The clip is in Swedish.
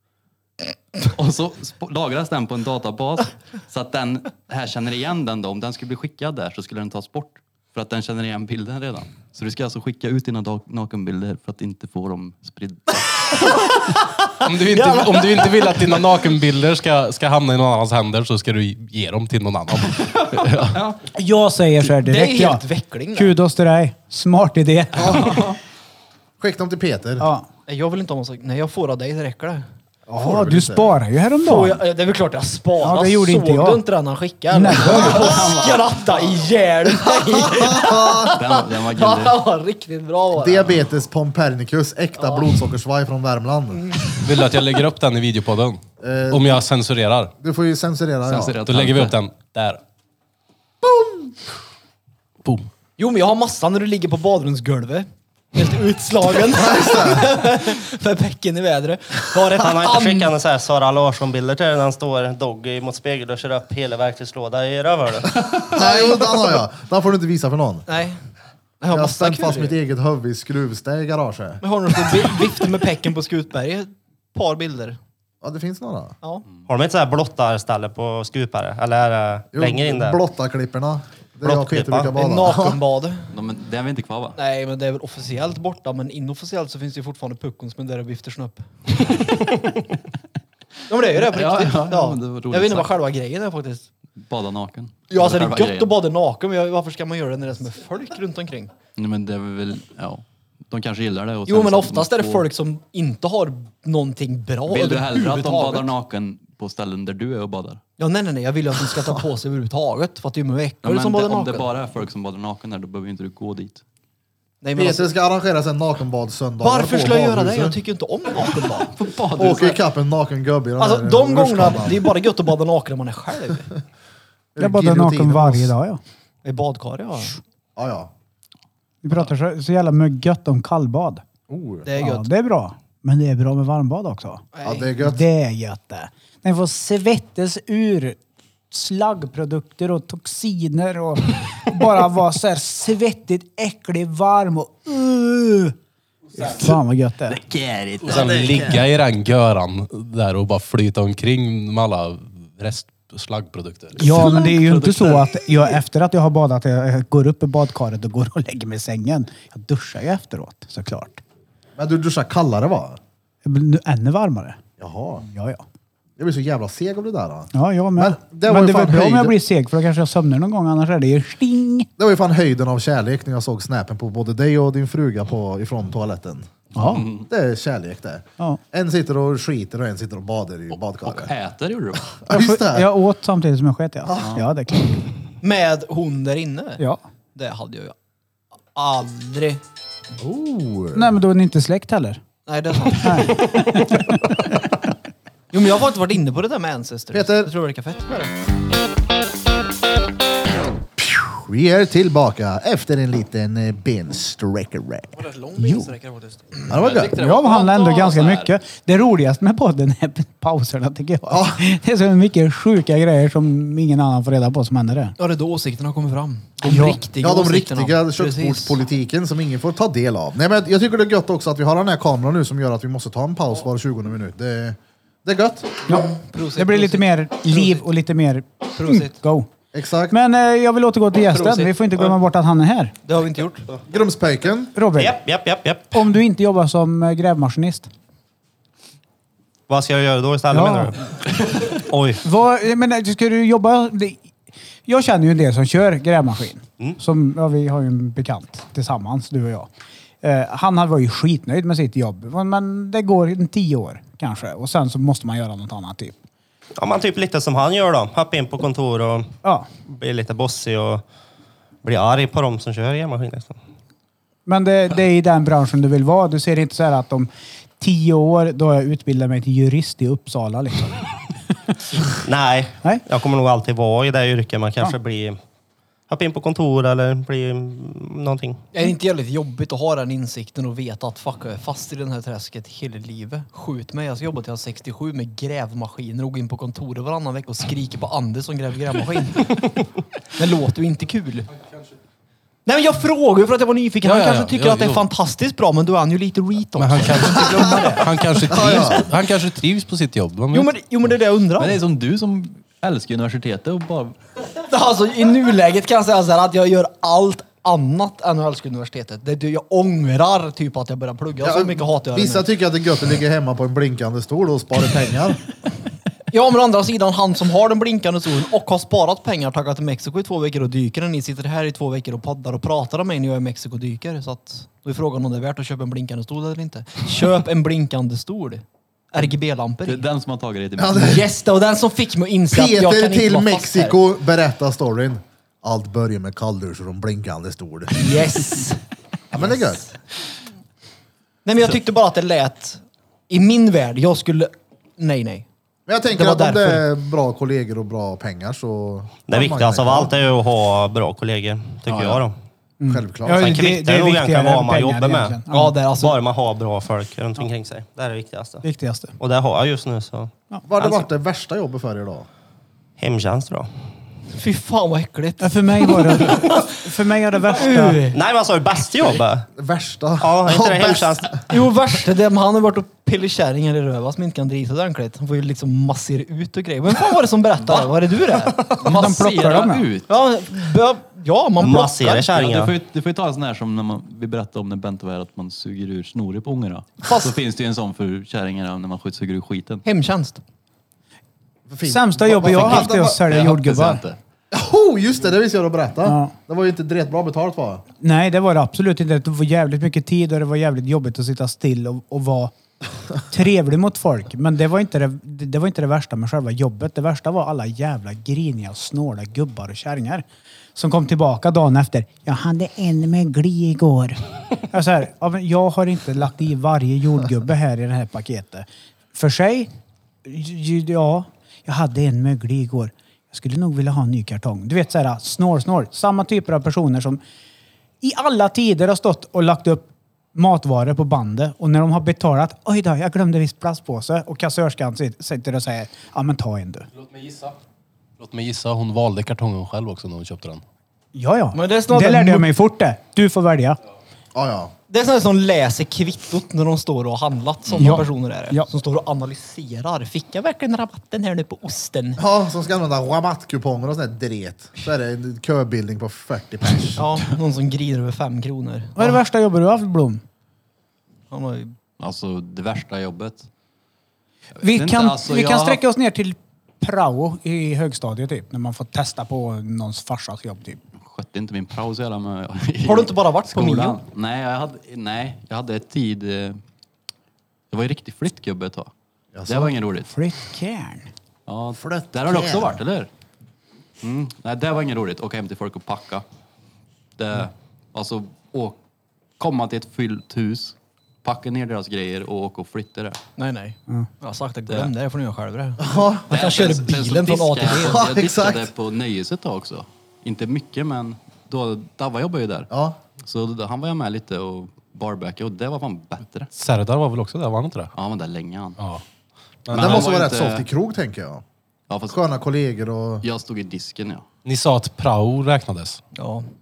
Och så sp- lagras den på en databas så att den här känner igen den då. Om den skulle bli skickad där så skulle den tas bort. För att den känner igen bilden redan. Så du ska alltså skicka ut dina dag- nakenbilder för att inte få dem spridda. Om du, inte, om du inte vill att dina nakenbilder ska, ska hamna i någon annans händer så ska du ge dem till någon annan. Jag säger så här Det är direkt. helt Ja. veckling det. Kudos till dig. Smart idé. Skicka dem till Peter. Ja. Nej, Jag vill inte ha någon sak. Nej, jag får av dig, det räcker det. Ja, du sparar ju Får häromdagen. jag, eh, det är väl klart jag sparar. Ja, det gjorde Såg inte jag. du inte den han skickade? Nej. Skratta ihjäl mig! Den, den var gullig. Ja, Riktigt bra var det. Diabetes Pompernicus, äkta blodsockersvaj från Värmland. Vill du att jag lägger upp den i videopodden? Eh. Om jag censurerar. Du får ju censurera. Censurera Då lägger vi upp den där. Boom! Boom. Jo, men jag har massa när du ligger på badrumsgolvet. Helt utslagen. För pecken i vädret. Jag har ett Han har inte an- skickat några så här Sara Larsson-bilder till dig när han står doggy mot spegeln och kör upp hela verktygslådan i rövhålet. Ja. Nej, jo, den har jag. Den får du inte visa för någon. Nej. Jag har Jag har massa spänt kul. fast mitt i. eget huvud i skruvstäd i garaget. Men har du något vift med pecken på Skutberget? Par bilder. Ja, det finns några. Ja. Har de inte så här blottarställe på Skutberget? Eller är det Jo, längre in där? Blottarklipporna. Där jag och Peter Blottklippan. brukar Det är bada. nakenbad. De, den är vi inte kvar va? Nej, men det är väl officiellt borta, men inofficiellt så finns det ju fortfarande puckons med där och vifter snupp. ja men det är ju det på Ja, riktigt. ja, Ja, ja, men det var roligt jag vet inte vad sagt. själva grejen är faktiskt. Bada naken. Ja, alltså det Själva är gött grejen. att bada naken, men jag- varför ska man göra det när det är som är folk runt omkring? Nej men det är väl, ja. de kanske gillar det. Och Jo, sen men så- oftast är det och- folk som inte har någonting bra Vill du hellre att de överhuvudtaget. badar naken på ställen där du är och badar? Ja, nej, nej, nej. Jag vill ju att de ska ta på sig överhuvudtaget. För att det är ju mycket Ja, äckel men som det, badar om naken. det bara är folk som badar naken där, då behöver ju inte du gå dit. Nej, men alltså, Peter ska arrangera sig en nakenbad söndag. varför på skulle jag göra det? badhuset. Jag tycker ju inte om nakenbad. Åker ikapp en naken gubbe i den Alltså här de gångerna, rutschkanan. det är ju bara gött att bada naken om man är själv. Eller Jag badar naken giljotinen, varje alltså. dag ja. I badkar, ja. Ja, ja. Vi pratar så, så jävla mycket gött om kallbad. Oh. Det är Ja, gött. det är bra. Men det är bra med varmbad också. ja, det är gött. Det är gött det. Den får svettas ur slaggprodukter och toxiner och bara vara så här svettigt, äcklig, varm och uh. Fan vad gött det är. Och sen ligga i den göran där och bara flyta omkring med alla rest slaggprodukter. Ja, men det är ju inte så att jag efter att jag har badat, jag går upp i badkaret och går och lägger mig i sängen. Jag duschar ju efteråt såklart. Men du duschar kallare va? Det blir nu ännu varmare. Jaha. Ja, ja. Jag blir så jävla seg av det där. Då. Ja, jag med. Men det var men ju det är väl fan bra om jag höjden. blir seg för då kanske jag somnar någon gång annars är det ju sting. Det var ju fan höjden av kärlek när jag såg snäpen på både dig och din fruga på, ifrån toaletten. Mm. Ja. Det är kärlek det. Ja. En sitter och skiter och en sitter och badar i Och badkaret. äter gjorde du va? Ja, just det. Ah. Jag åt samtidigt som jag sket ja. Ja, det är klart. Med hon där inne. Ja. Det hade jag ju aldrig. Nej, men då är ni inte släkt heller. Nej, det är sant. jo, men jag har inte varit inne på det där med Ancestors. Peter. Jag tror det verkar fett med det. Vi är tillbaka efter en liten eh, bensträckare. Var det lång bensträckare faktiskt? Ja, det var gött. Ja, det handlar ändå skönt att ganska ha så här. mycket. Det roligaste med podden är pauserna tycker jag. Det är så mycket sjuka grejer som ingen annan får reda på som händer där. Ja, det är då åsikterna kommer fram. De Ja. riktiga Ja, de åsikterna. riktiga Precis. köksbordspolitiken som ingen får ta del av. Nej, men jag tycker det är gött också att vi har den här kameran nu som gör att vi måste ta en paus var 20 minut. Det, det är gött. Prosit, Det blir lite prosit, mer liv och lite mer Prosit. go. Exakt. Men eh, jag vill återgå till gästen. Prosit. Vi får inte glömma bort att han är här. Det har vi inte gjort. Grumspöjken. Robin, Japp, japp, japp, japp. om du inte jobbar som eh, grävmaskinist, Vad ska jag göra då istället Ja. menar du? Oj. vad, jag menar, ska du jobba... det- Jag känner ju en del som kör grävmaskin. Mm. Som, ja, vi har ju en bekant tillsammans, du och jag. Eh, han var ju skitnöjd med sitt jobb. Men det går en tio år kanske och sen så måste man göra något annat typ. Ja, men typ lite som han gör då. Hoppa in på kontor och Ja. bli lite bossig och bli arg på dem som kör grävmaskin. Liksom. Men det, det är i den branschen du vill vara. Du ser inte så här att om tio år, då har jag utbildat mig till jurist i Uppsala liksom. Nej, Nej. jag kommer nog alltid vara i det yrket. Man kanske blir... Hoppa in på kontor eller bli mm, någonting. Är det inte jävligt jobbigt att ha den insikten och veta att fuck, jag är fast i den här träsket hela livet. Skjut mig, jag ska jobba till jag är 67 med grävmaskiner och gå in på kontoret varannan vecka och skrika på Anders som gräver grävmaskin. det låter ju inte kul. Nej men jag frågar ju för att jag var nyfiken. Ja, han ja, kanske ja. tycker Jo, att det är jo. fantastiskt bra men då är han ju lite reet Men också. han kanske, han, kanske trivs, han kanske trivs på sitt jobb. Man Jo vet. men, jo men det är det jag undrar. Men det är som du som älskar universitetet och bara... Alltså i nuläget kan jag säga så här att jag gör allt annat än att älska universitetet. Det, det- jag ångrar typ att jag började plugga. Så mycket hatar jag det Vissa nu. tycker att det är gött att ligga hemma på en blinkande stol och spara pengar. Ja, men å andra sidan, han som har den blinkande solen och har sparat pengar tackat till Mexiko i två veckor och dyker när ni sitter här i två veckor och poddar och pratar om mig när jag är i Mexiko och dyker. Så att då är frågan om det är värt att köpa en blinkande stol eller inte. Köp en blinkande stol. RGB-lampor Det är i. den som har tagit dig till Ja, mig. det- Yes, det var den som fick mig att inse att jag Peter kan inte till vara fast här. Mexiko berättar storyn. Allt börjar med kalldusch och de blinkande stol. Yes. Ja, men det är gött. Nej, men jag tyckte bara att det lät... I min värld, jag skulle... Nej, nej. Men jag tänker Det var att om det därför. är bra kollegor och bra pengar så... Det Ja, viktigaste man av kan- allt är ju att ha bra kollegor, tycker jag då. Mm. Självklart. Ja, Sen kvittar det nog egentligen viktigare vad än man pengar jobbar med. egentligen. Ja. Ja, det är alltså... Bara man har bra folk runt omkring sig. Det är det viktigaste. Viktigaste. Och det har jag just nu så... Vad Alltså- har det varit det värsta jobbet för er då? Hemtjänst då. Fy fan vad äckligt. Ja, för mig var det... För mig är det värsta... Nej men alltså det bästa jobbet? Värsta? Ja, inte det bäst- hemtjänst. Jo, värst är det men han har varit och pillat kärringar i röva som inte kan drita ordentligt. Han får ju liksom massera ut och grejer. Vem fan var det som berättade? Var det du det? De plockar dem, ja. ut. Ja, bö- ja man Massera plockar. Ja, du, får kärringar. ju, du får ju ta en sån här som när man, vi berättade om när Bente var här, att man suger ur snoret på ungarna. Fast- Så finns det ju en sån för kärringar när man skjuter- suger ur skiten. Hemtjänst. Fint. Sämsta jobbet jag har haft är att sälja hoppas jag jordgubbar. inte. Jo, Oh, just det, det visste jag att berätta. Ja. Det var ju inte dretbra betalt va? Nej, det var det absolut inte. Det var jävligt mycket tid och det var jävligt jobbigt att sitta still och, och vara trevlig mot folk. Men det var, inte det, det var inte det värsta med själva jobbet. Det värsta var alla jävla griniga, snåla gubbar och kärringar som kom tillbaka dagen efter. Jag hade en med gli igår. Jag, så här, "Ja, men jag har inte lagt i varje jordgubbe här i det här paketet. För sig, j- ja, jag hade en med gli igår. Jag skulle nog vilja ha en ny kartong. Du vet så här, snår, snår. Samma typer av personer som i alla tider har stått och lagt upp matvaror på bandet och när de har betalat, oj då, jag glömde visst plastpåse och kassörskan sit- sitter och säger, ja men ta en du. Låt mig gissa. Låt mig gissa, hon valde kartongen själv också när hon köpte den. Ja, ja. Men det är snarare det lärde jag mot- mig fort det. Du får välja. Ja, ja. Det är sådana som läser kvittot när de står och har handlat. Sådana Ja. personer är det. Ja. Som står och analyserar. Fick jag verkligen rabatten här nu på osten? Ja, som ska använda rabattkuponger och sån där dret. Så är det en köbildning på 40 pers. Ja, någon som griner över fem kronor. Vad är det värsta jobbet du har haft Blom? Han har ju... Alltså det värsta jobbet. Vi inte, kan, alltså, vi jag kan har- sträcka oss ner till prao i högstadiet typ, när man får testa på någons farsas jobb typ. Skötte inte min prao så jävla med Har du inte bara varit på skolan? Mio? Nej, jag hade, nej, jag hade ett tid... eh, Det var ju riktigt flyttgubbe ett tag. Det var inget roligt. Flyttkärn. Ja, där har det också varit, eller? Mm. Nej, det var inget roligt. Åka hem till folk och packa. Mm. Det, alltså, å, komma till ett fyllt hus, packa ner deras grejer och åka och flytta det. Nej, nej. Jag har sagt att glöm Det- det. Det får ni göra själva det. Ja, Man kan köra bilen från A till B. Ja, Jag diskade exakt. på Nöjeset då också. Inte mycket, men då, Davva jobbade ju där. ja. Så då- han var jag med lite och barbackade och det var fan bättre. Serdar var väl också där, var han inte det? Ja, han var där länge han. Ja. Men han det måste var vara rätt inte- soft i krog tänker jag. Ja, fast Sköna kollegor och... jag stod i disken ja. Ni sa att prao räknades. Ja.